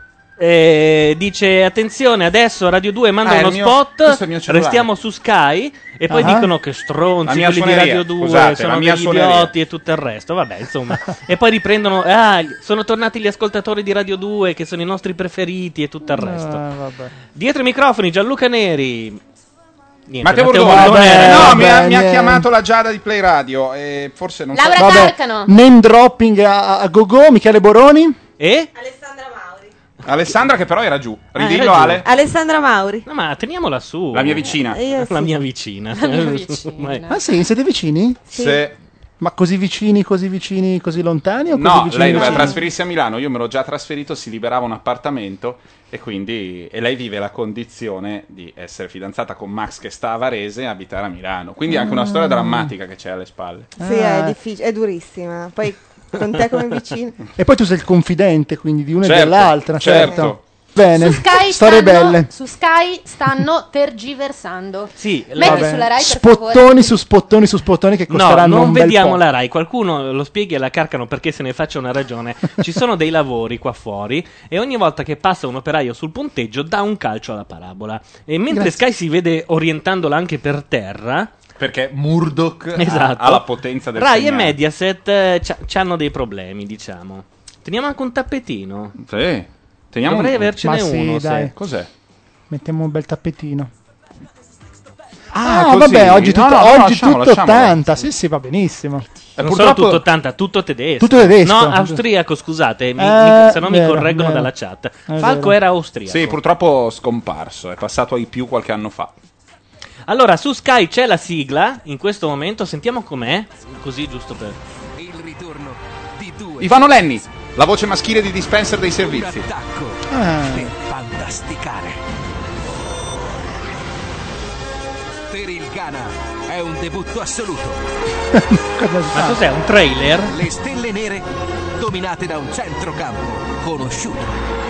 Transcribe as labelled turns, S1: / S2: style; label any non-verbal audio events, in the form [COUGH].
S1: Eh, dice attenzione adesso Radio 2 manda
S2: Ah, è
S1: uno
S2: il mio-
S1: spot
S2: questo è il mio cellulare.
S1: restiamo su Sky e poi
S3: Ah.
S1: dicono che
S2: La
S1: stronzi
S2: mia
S1: quelli di
S2: suoneria,
S1: Radio 2
S2: scusate, la
S1: sono
S2: mia
S1: degli
S2: suoneria.
S1: idioti [LAUGHS] e tutto il resto vabbè insomma e poi riprendono ah gli- sono tornati gli ascoltatori di Radio 2 che sono i nostri preferiti e tutto il resto
S3: Ah, vabbè.
S1: dietro i microfoni Gianluca Neri Niente,
S2: Matteo Bordone,
S1: Bordone era-
S2: no,
S3: vabbè,
S2: mi, ha, mi ha
S3: niente.
S2: chiamato la Giada di Play Radio. E forse non
S4: Laura
S2: so.
S4: Vabbè.
S3: Vabbè,
S4: Carcano.
S3: name dropping a, a gogo, Michele Boroni.
S1: e?
S2: Alessandra, che però era giù.
S1: Ah, era
S2: Ridillo,
S1: giù.
S2: Ale.
S5: Alessandra Mauri.
S1: no ma teniamola su
S2: La mia vicina.
S5: Io
S1: la
S5: sì.
S1: mia vicina
S4: La mia
S1: [LAUGHS]
S4: vicina.
S1: Ormai-
S3: Ah sì, siete vicini?
S5: Sì.
S2: Se-
S3: Ma così vicini, così vicini, così lontani o così
S2: No,
S3: vicini?
S2: lei doveva
S3: vicini?
S2: trasferirsi a Milano, io me l'ho già trasferito, si liberava un appartamento e quindi e lei vive la condizione di essere fidanzata con Max che sta a Varese e abitare a Milano. Quindi è anche una storia drammatica che c'è alle spalle.
S5: Sì,
S3: Ah.
S5: è difficile, è durissima.
S1: [LAUGHS]
S5: Poi con te come vicino.
S3: E poi tu sei il confidente, quindi di una
S2: Certo,
S3: e dell'altra, certo.
S2: certo.
S3: Bene,
S4: Su Sky stanno-
S3: storie belle.
S4: Su Sky stanno tergiversando.
S1: sì la-
S4: Metti
S3: Vabbè.
S4: sulla Rai, per
S3: spottoni
S4: favore.
S3: su spottoni su spottoni che
S1: No,
S3: costeranno
S1: non
S3: un bel
S1: vediamo
S3: po'.
S1: la Rai. Qualcuno lo spieghi alla Carcano perché se ne faccia una ragione. Ci sono dei lavori qua fuori e ogni volta che passa un operaio sul punteggio dà un calcio alla parabola. E mentre
S3: Grazie.
S1: Sky si vede orientandola anche per terra,
S2: Perché Murdoch ha-
S1: esatto,
S2: ha la potenza del
S1: Rai
S2: segnale.
S1: e Mediaset eh, c'ha- c'hanno dei problemi, diciamo. Teniamo anche un tappetino.
S2: Sì. Teniamo
S1: Dovrei
S2: un-
S1: avercene
S3: Ma sì,
S1: uno.
S3: dai.
S1: se-
S2: Cos'è? Eh,
S3: Mettiamo un bel tappetino.
S2: Ah,
S3: Ah,
S2: così?
S3: vabbè, oggi
S2: No,
S3: tutto,
S2: no, no,
S3: oggi
S2: lasciamolo,
S3: tutto
S2: lasciamolo.
S3: 80. Sì, sì, va benissimo.
S2: Eh,
S1: Non
S2: purtroppo-
S1: solo tutto 80, tutto tedesco.
S3: Tutto tedesco.
S1: No, austriaco, scusate, mi,
S3: Eh,
S1: mi- se no mi
S3: vero,
S1: correggono
S3: vero.
S1: dalla chat.
S3: È
S1: Esatto. Falco
S3: vero.
S1: era austriaco.
S2: Sì, purtroppo scomparso, è passato ai più qualche anno fa.
S1: Allora, su Sky c'è la sigla in questo momento, sentiamo com'è. Così, giusto per.
S6: Il ritorno di due.
S2: Ivano Lenni, la voce maschile di dispenser dei
S6: Un
S2: servizi.
S6: attacco
S3: Ah.
S6: per fantasticare. Per il Ghana è un debutto assoluto.
S1: Ma cos'è un trailer?
S6: Le stelle nere dominate da un centrocampo conosciuto.